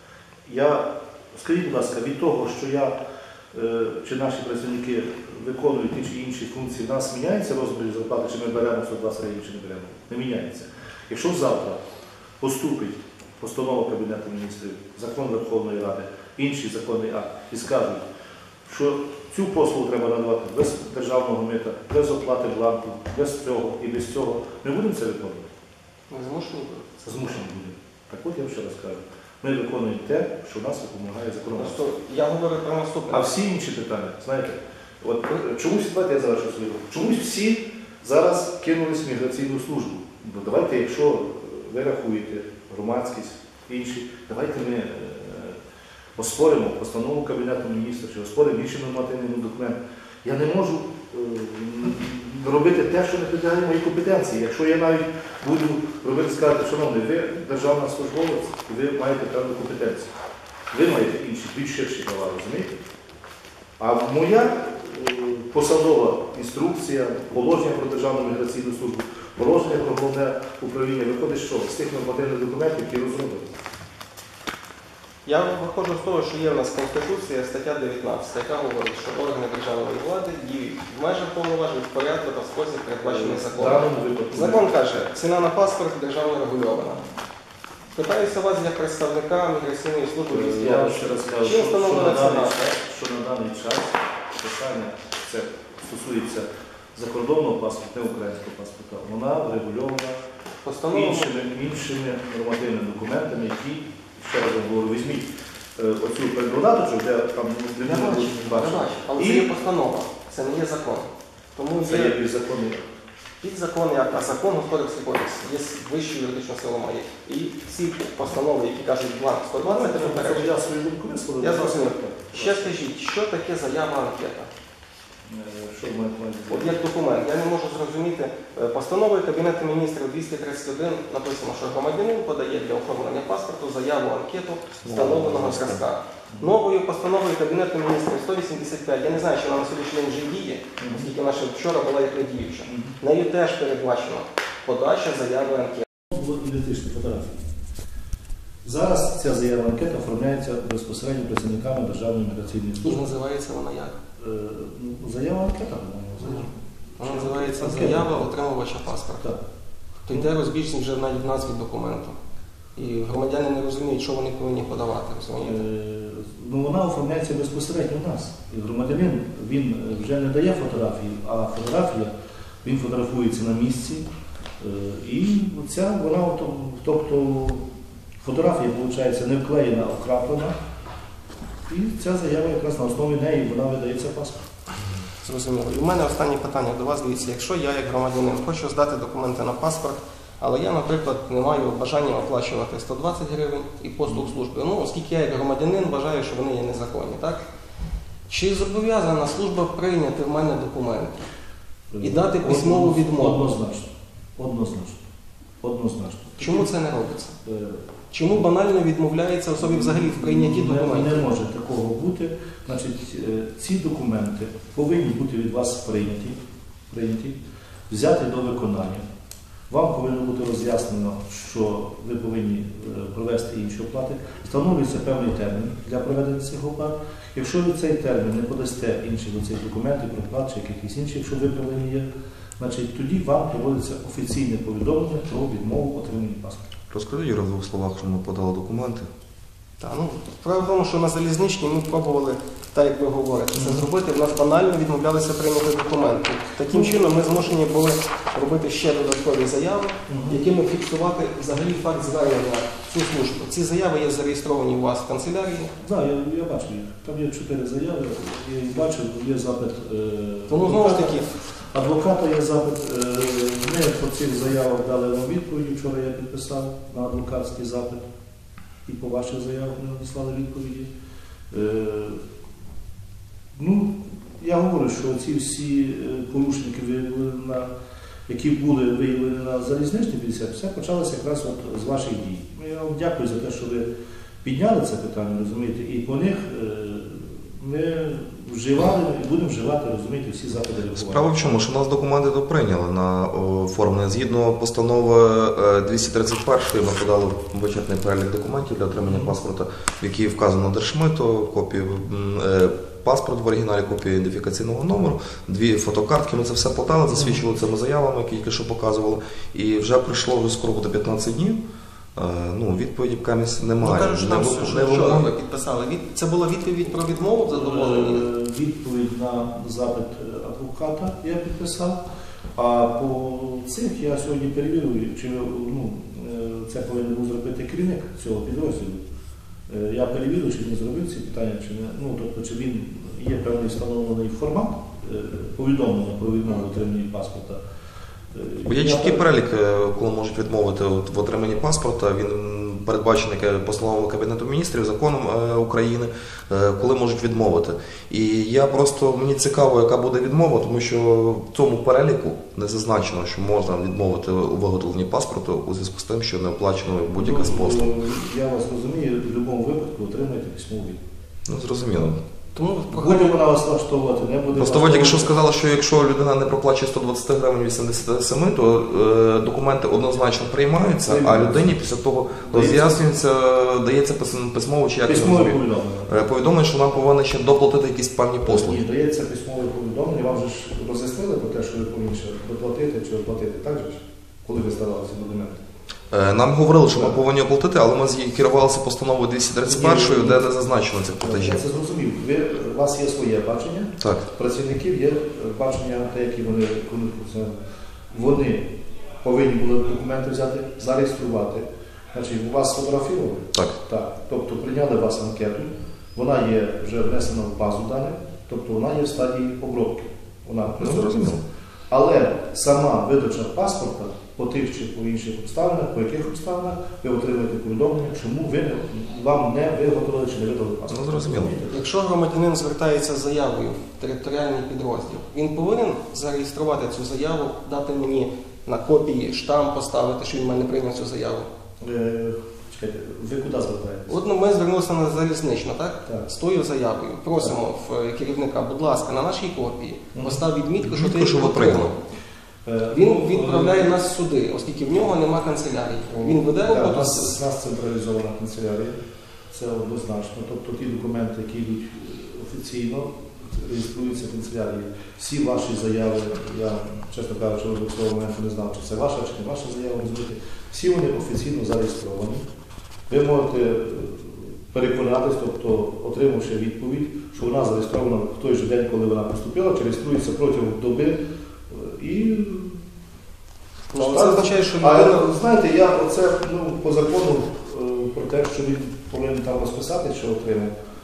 Я, скажіть, будь ласка, від того, що я е, чи наші працівники виконують ті чи інші функції, в нас міняється розмір зарплати, чи ми беремо 120 гривень, чи не беремо? Не міняється. Якщо завтра поступить постанова Кабінету міністрів, закон Верховної Ради, інший законний акт і скажуть, що цю послугу треба надавати без державного мита, без оплати бланку, без цього і без цього, ми будемо це виконувати? Ми змушені будете. Змушені будемо. Так от я ще раз кажу. Ми виконуємо те, що нас допомагає законодавство. Я говорю про наступне. А всі інші питання, знаєте, от е, чомусь давайте я зараз щось вийду. Чомусь всі зараз кинулись в міграційну службу. Бо давайте, якщо ви рахуєте громадськість, інші, давайте ми е, оспоримо постанову Кабінету міністрів чи оспоримо інші нормативні документи. Я не можу е, робити те, що не підлягає моїй компетенції. Якщо я навіть буду робити, сказати, шановний, ви державна службовець, ви маєте певну компетенцію. Ви маєте інші, більш ширші права, розумієте? А моя е, посадова інструкція, положення про Державну міграційну службу, положення про головне управління виходить що? З тих нормативних документів, які розроблені. Я виходжу з того, що є в нас Конституція, стаття 19, яка говорить, що органи державної влади діють в межах повноважень в порядку та спосіб передбачений законом. Закон каже, ціна на паспорт державно регульована. Питаюся вас як представника міграційної служби Е, Я ще раз кажу, що, що, на даний ціна? час, що на даний час питання це стосується закордонного паспорта, не українського паспорта, вона врегульована Постанова іншими, іншими нормативними документами, які, ще раз говорю, візьміть е, оцю передодаточку, де там не Я буде бачу, але це є постанова, це не є закон. Тому Це є є підзаконний. підзакон, як а закон господарський кодекс, є вищою юридичною силою має. І ці постанови, які кажуть бланк 120, це попередження. Я свою думку висловив. Я зрозумів. Ще скажіть, що таке заява анкета? Е, Що маєте? От як документ, я не можу зрозуміти. Е, Постановою Кабінету міністрів 231 написано, що громадянин подає для оформлення паспорту заяву анкету встановленого зразка. Новою постановою Кабінету міністрів 185, я не знаю, чи вона на сьогоднішній день вже діє, оскільки наша вчора була як не діюча. Нею теж передбачено подача заяви анкети. Було ідентичні фотографії. Зараз ця заява анкета оформляється безпосередньо працівниками Державної міграційної І служби. називається вона як? Е, ну, Заява анкета, по-моєму, заява. Вона називається заява отримувача паспорта. То йде розбіжність вже навіть в назві документу. І громадяни не розуміють, що вони повинні подавати. розумієте? Е, Ну, вона оформляється безпосередньо у нас. І громадянин він вже не дає фотографії, а фотографія, він фотографується на місці. Е, І ця вона, тобто фотографія, виходить, не вклеєна, а вкраплена. І ця заява якраз на основі неї вона видається паспорт. Зрозуміло. І в мене останнє питання до вас. Дивіться, якщо я як громадянин хочу здати документи на паспорт, але я, наприклад, не маю бажання оплачувати 120 гривень і послуг служби, ну, оскільки я як громадянин вважаю, що вони є незаконні, так? Чи зобов'язана служба прийняти в мене документи? І дати письмову відмову. Однозначно. Однозначно. Однозначно. Чому це не робиться? Чому банально відмовляється особі взагалі в прийнятті документів? не може такого бути. Значить, е, ці документи повинні бути від вас прийняті, прийняті, взяті до виконання. Вам повинно бути роз'яснено, що ви повинні е, провести інші оплати. Встановлюється певний термін для проведення цих оплат. Якщо ви цей термін не подасте інших до цих документів, проплат чи якихось інших, якщо виправлені є, значить тоді вам проводиться офіційне повідомлення про відмову отримання паспорта. Розкажи, Юра, в двох словах, що ми подали документи. Та, ну, справа в тому, що на залізничній ми пробували, так як ви говорите, це зробити. В нас банально відмовлялися прийняти документи. Таким чином ми змушені були робити ще додаткові заяви, якими фіксувати взагалі факт звернення цю службу. Ці заяви є зареєстровані у вас в канцелярії. Так, я, я бачу їх. Там є чотири заяви, я їх бачив, є запит. е, Тому знову ж таки, Адвоката є запит. е, Ми по цих заявах дали вам відповіді. Вчора я підписав на адвокатський запит. І по ваших заявах ми надіслали відповіді. Е, Ну, я говорю, що ці всі е, порушники, які були виявлені на залізничній 50, все почалося якраз от з ваших дій. Ну, Я вам дякую за те, що ви підняли це питання, розумієте, і по них ми вживали і будемо вживати, розумієте, всі заходи реагування. Справа в чому, що нас документи то прийняли на оформлення. Згідно постанови е, 231 ми подали вичерпний перелік документів для отримання паспорта, в якій вказано держмито, копію е, паспорт в оригіналі, копію ідентифікаційного номеру, дві фотокартки. Ми це все подали, засвідчили цими заявами, які тільки що показували. І вже пройшло вже скоро буде 15 днів. Е, Ну, відповіді в каміс Ну, немає. кажуть, що Не що- що вимоги. ви підписали. Від... Це була відповідь про відмову в задоволенні? Е, Відповідь на запит е, адвоката я підписав. А по цих я сьогодні перевірую, чи ну, це повинен був зробити керівник цього підрозділу. Я перевірю, чи він зробив ці питання, чи не. Ну, тобто, чи він є певний встановлений формат повідомлення про відмову отримання паспорта. Є чіткий перелік, е, коли можуть відмовити в отриманні паспорта. Він передбачений постановою Кабінету міністрів, законом е, України, е, коли можуть відмовити. І я просто мені цікаво, яка буде відмова, тому що в цьому переліку не зазначено, що можна відмовити у виготовленні паспорту у зв'язку з тим, що не оплачено будь-яка з послуг. Ну, Я вас розумію, в будь-якому випадку отримаєте відповідь. Ну зрозуміло. Тому Буде прохання вона вас влаштовувати, не буде. Просто ви тільки що що якщо людина не проплачує 120 гривень 87, то е, документи однозначно приймаються, а людині після того роз'яснюється, дається пис- письмово чи як це Письмове повідомлення. Е, Повідомлення, що нам повинні ще доплатити якісь певні послуги. Ні, дається письмове повідомлення, вам же ж роз'яснили про те, що ви повинні ще доплатити чи оплатити, так же ж? Коли ви здавали ці документи? Е, Нам говорили, що ми повинні оплатити, але ми керувалися постановою 231, де не зазначено цих Я платежів. це зрозумів. Ви, у вас є своє бачення, Так. працівників є бачення, те, які вони виконують. Вони повинні були документи взяти, зареєструвати. Значить, у вас сфотографували? Так. Так. Тобто прийняли вас анкету, вона є вже внесена в базу даних, тобто вона є в стадії обробки. Вона Ну, зрозуміло. Але сама видача паспорта по тих чи по інших обставинах, по яких обставинах ви отримаєте повідомлення, чому ви вам не виготовили чи не видали паспорт. Ну, зрозуміло. Якщо громадянин звертається з заявою в територіальний підрозділ, він повинен зареєструвати цю заяву, дати мені на копії штамп поставити, що він в мене прийняв цю заяву. Е, ви куди звертаєтесь? От ну, ми звернулися на залізнично, так? Так. З тою заявою. Просимо в е, керівника, будь ласка, на нашій копії постав відмітку, що Відмітку, ти що ви отримав. Е, Він ну, відправляє е, нас в суди, оскільки в нього нема канцелярії. Він веде у нас, нас централізована канцелярія, це однозначно. Тобто ті документи, які йдуть офіційно, реєструються канцелярією. Всі ваші заяви, я, чесно кажучи, до цього моменту не знав, чи це ваша, чи не ваша заява, розумієте. Всі вони офіційно зареєстровані. Ви можете е, переконатись, тобто отримавши відповідь, що вона зареєстрована в той же день, коли вона поступила, чи реєструється протягом доби. е, І Ну, Це означає, що а людина знаєте, я оце ну, по закону е, про те, що він повинен там розписати, що отримав.